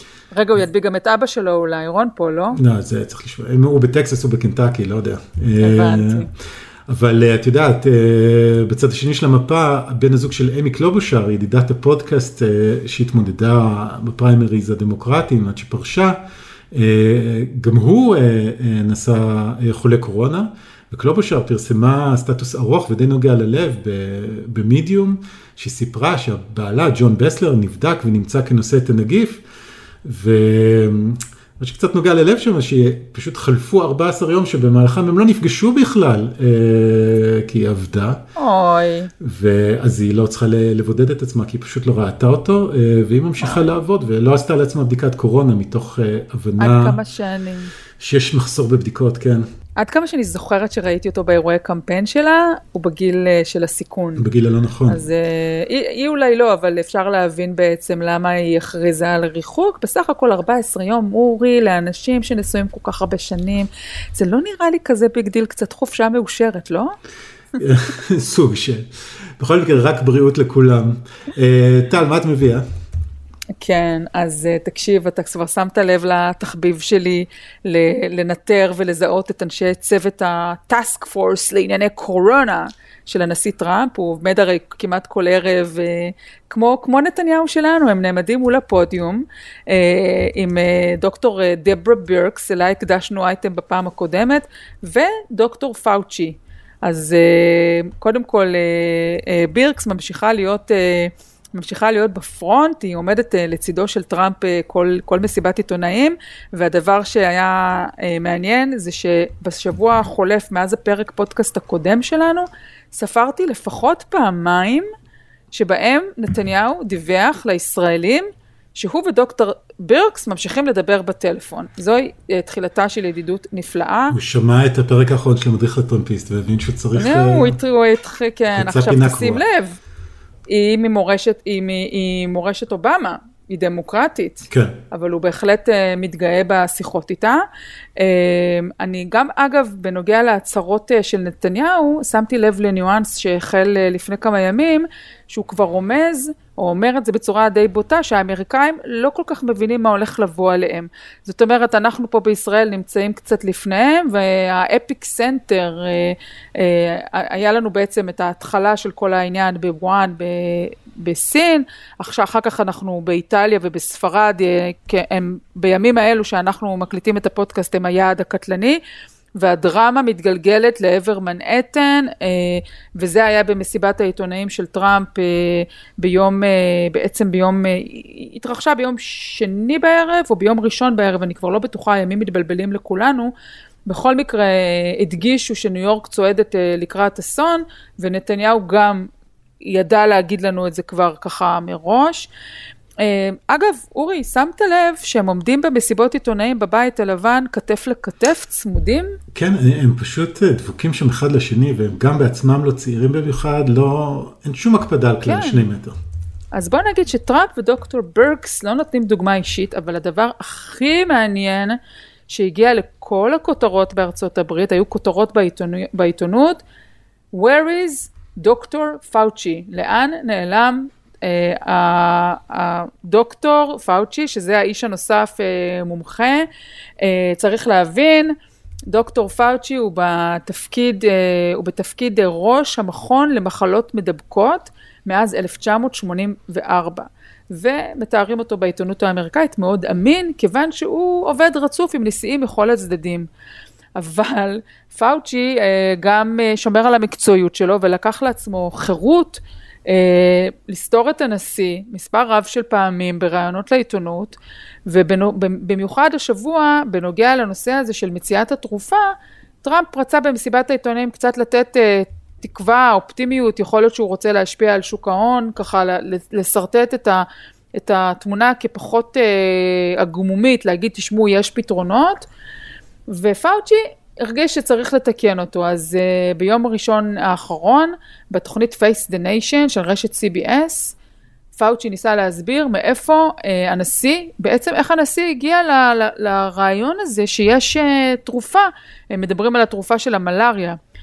רגע, הוא ידביק גם את אבא שלו אולי, רון פה, לא? לא, זה צריך לשמוע, הוא בטקסס, הוא בקנטקי, לא יודע. הבנתי. אה, אבל אה, את יודעת, בצד השני של המפה, בן הזוג של אמי קלובושר, ידידת הפודקאסט שהתמודדה בפריימריז הדמוקרטיים עד שפרשה, גם הוא נשא חולה קורונה. וקלובושר פרסמה סטטוס ארוך ודי נוגע ללב במדיום, שסיפרה שהבעלה ג'ון בסלר נבדק ונמצא כנושא את הנגיף, ומה שקצת נוגע ללב שם, שפשוט חלפו 14 יום שבמהלכם הם לא נפגשו בכלל, אה, כי היא עבדה. אוי. ואז היא לא צריכה לבודד את עצמה, כי היא פשוט לא ראתה אותו, אה, והיא ממשיכה לעבוד, ולא עשתה לעצמה בדיקת קורונה מתוך אה, הבנה... עד כמה שנים. שיש מחסור בבדיקות, כן. עד כמה שאני זוכרת שראיתי אותו באירועי קמפיין שלה, הוא בגיל uh, של הסיכון. בגיל הלא נכון. אז uh, היא, היא אולי לא, אבל אפשר להבין בעצם למה היא הכריזה על ריחוק. בסך הכל 14 יום, אורי, לאנשים שנשואים כל כך הרבה שנים. זה לא נראה לי כזה ביג דיל, קצת חופשה מאושרת, לא? סוג של. בכל מקרה, רק בריאות לכולם. Uh, טל, מה את מביאה? כן, אז uh, תקשיב, אתה כבר שמת לב לתחביב שלי לנטר ולזהות את אנשי צוות הטאסק פורס לענייני קורונה של הנשיא טראמפ, הוא עומד הרי כמעט כל ערב, uh, כמו, כמו נתניהו שלנו, הם נעמדים מול הפודיום uh, עם דוקטור דברה בירקס, אליי הקדשנו אייטם בפעם הקודמת, ודוקטור פאוצ'י. אז קודם כל, בירקס ממשיכה להיות... ממשיכה להיות בפרונט, היא עומדת אה, לצידו של טראמפ אה, כל, כל מסיבת עיתונאים, והדבר שהיה אה, מעניין זה שבשבוע החולף, מאז הפרק פודקאסט הקודם שלנו, ספרתי לפחות פעמיים שבהם נתניהו דיווח לישראלים שהוא ודוקטור בירקס ממשיכים לדבר בטלפון. זוהי תחילתה של ידידות נפלאה. הוא שמע את הפרק האחרון של המדריך לטרמפיסט והבין שהוא צריך... הוא התחיל, כן, עכשיו תשים לב. היא ממורשת, היא, היא מורשת אובמה, היא דמוקרטית, כן. אבל הוא בהחלט uh, מתגאה בשיחות איתה. Uh, אני גם, אגב, בנוגע להצהרות uh, של נתניהו, שמתי לב לניואנס שהחל uh, לפני כמה ימים, שהוא כבר רומז, או אומר את זה בצורה די בוטה, שהאמריקאים לא כל כך מבינים מה הולך לבוא עליהם. זאת אומרת, אנחנו פה בישראל נמצאים קצת לפניהם, והאפיק סנטר, uh, uh, היה לנו בעצם את ההתחלה של כל העניין בוואן, בסין, עכשיו, אחר כך אנחנו באיטליה ובספרד, אה, הם בימים האלו שאנחנו מקליטים את הפודקאסט הם היעד הקטלני. והדרמה מתגלגלת לעבר מנהטן, אה, וזה היה במסיבת העיתונאים של טראמפ אה, ביום, בעצם ביום, התרחשה ביום שני בערב או ביום ראשון בערב, אני כבר לא בטוחה, הימים מתבלבלים לכולנו. בכל מקרה הדגישו שניו יורק צועדת לקראת אסון, ונתניהו גם ידע להגיד לנו את זה כבר ככה מראש. אה, אגב, אורי, שמת לב שהם עומדים במסיבות עיתונאים בבית הלבן כתף לכתף, צמודים? כן, הם פשוט אה, דבוקים שם אחד לשני, והם גם בעצמם לא צעירים במיוחד, לא, אין שום הקפדה על כלל כן. שני מטר. אז בוא נגיד שטראמפ ודוקטור ברקס לא נותנים דוגמה אישית, אבל הדבר הכי מעניין שהגיע לכל הכותרות בארצות הברית, היו כותרות בעיתונות, בעיתונות where is דוקטור פאוצ'י, לאן נעלם אה, הדוקטור פאוצ'י, שזה האיש הנוסף אה, מומחה, אה, צריך להבין, דוקטור פאוצ'י הוא בתפקיד, אה, הוא בתפקיד ראש המכון למחלות מדבקות מאז 1984. ומתארים אותו בעיתונות האמריקאית מאוד אמין, כיוון שהוא עובד רצוף עם נשיאים מכל הצדדים. אבל פאוצ'י אה, גם אה, שומר על המקצועיות שלו ולקח לעצמו חירות אה, לסתור את הנשיא מספר רב של פעמים בראיונות לעיתונות, ובמיוחד השבוע, בנוגע לנושא הזה של מציאת התרופה, טראמפ רצה במסיבת העיתונאים קצת לתת תקווה, אופטימיות, יכול להיות שהוא רוצה להשפיע על שוק ההון, ככה לשרטט את, ה, את התמונה כפחות אה, עגמומית, להגיד, תשמעו, יש פתרונות, ופאוצ'י הרגיש שצריך לתקן אותו, אז uh, ביום הראשון האחרון, בתוכנית Face the Nation של רשת CBS, פאוצ'י ניסה להסביר מאיפה uh, הנשיא, בעצם איך הנשיא הגיע ל, ל, לרעיון הזה שיש uh, תרופה, הם מדברים על התרופה של המלאריה.